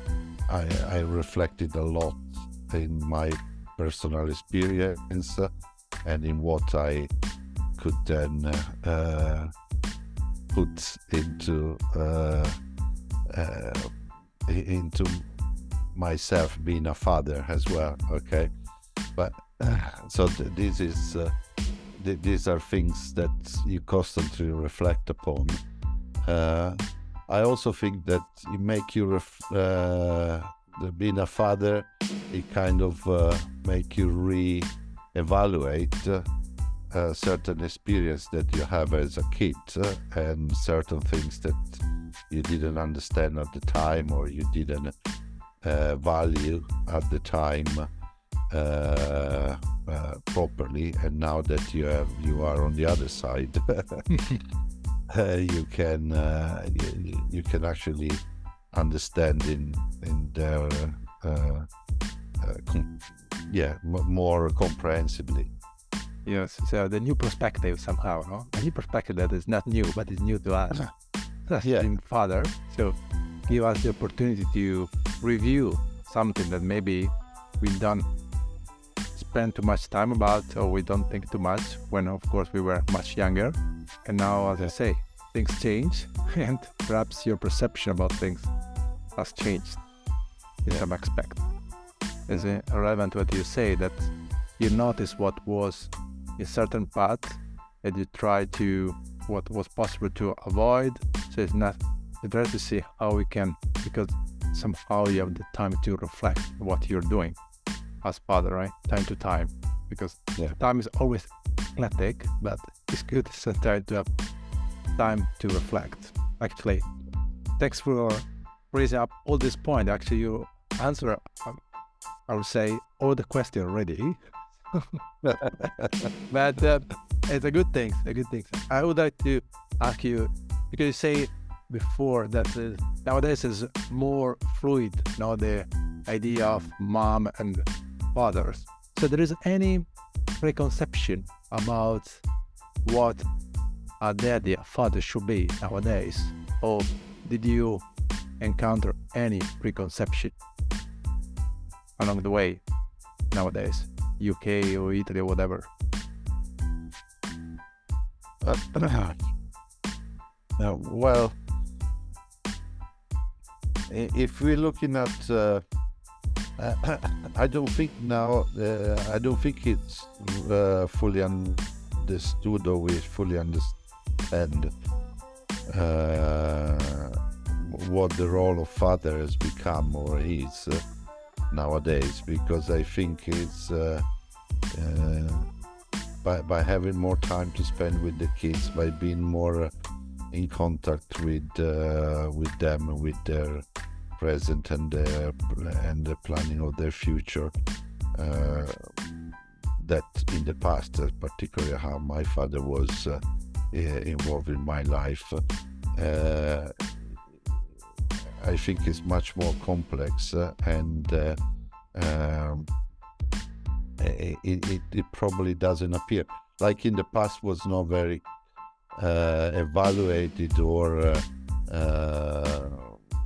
I, I reflected a lot in my personal experience and in what I could then uh, put into uh, uh, into myself being a father as well. Okay, but so th- this is uh, th- these are things that you constantly reflect upon. Uh, I also think that it make you ref- uh, being a father, it kind of uh, make you re-evaluate uh, certain experience that you have as a kid uh, and certain things that you didn't understand at the time or you didn't uh, value at the time uh, uh, properly and now that you have you are on the other side uh, you can you, you, can actually understand in in their com- yeah m- more comprehensively. Yes so the new perspective somehow no a new perspective that is not new but is new to us. Yeah. father so give us the opportunity to review something that maybe we don't spend too much time about or we don't think too much when of course we were much younger. And now as i say things change and perhaps your perception about things has changed. In yeah. some aspect is it relevant what you say that you notice what was a certain path and you try to what was possible to avoid? So it's not try to see how we can because somehow you have the time to reflect what you're doing as father right? Time to time because yeah. time is always athletic but it's good sometimes to have time to reflect. Actually thanks for raising up all this point. Actually you answer um, i would say all the question already. But uh, it's a good thing a good thing. I would like to ask you because you say before that is, nowadays is more fluid now the idea of mom and fathers. So there is any preconception about what a daddy a father should be nowadays or did you encounter any preconception along the way nowadays uk or italy or whatever? Uh, well if we're looking at, uh, I don't think now, uh, I don't think it's uh, fully understood or we fully understand uh, what the role of father has become or is uh, nowadays, because I think it's uh, by, by having more time to spend with the kids, by being more in contact with uh, with them, with their present and their and the planning of their future. Uh, that in the past, uh, particularly how my father was uh, involved in my life, uh, I think is much more complex uh, and. Um, it, it, it, probably doesn't appear like in the past was not very uh, evaluated or uh, uh,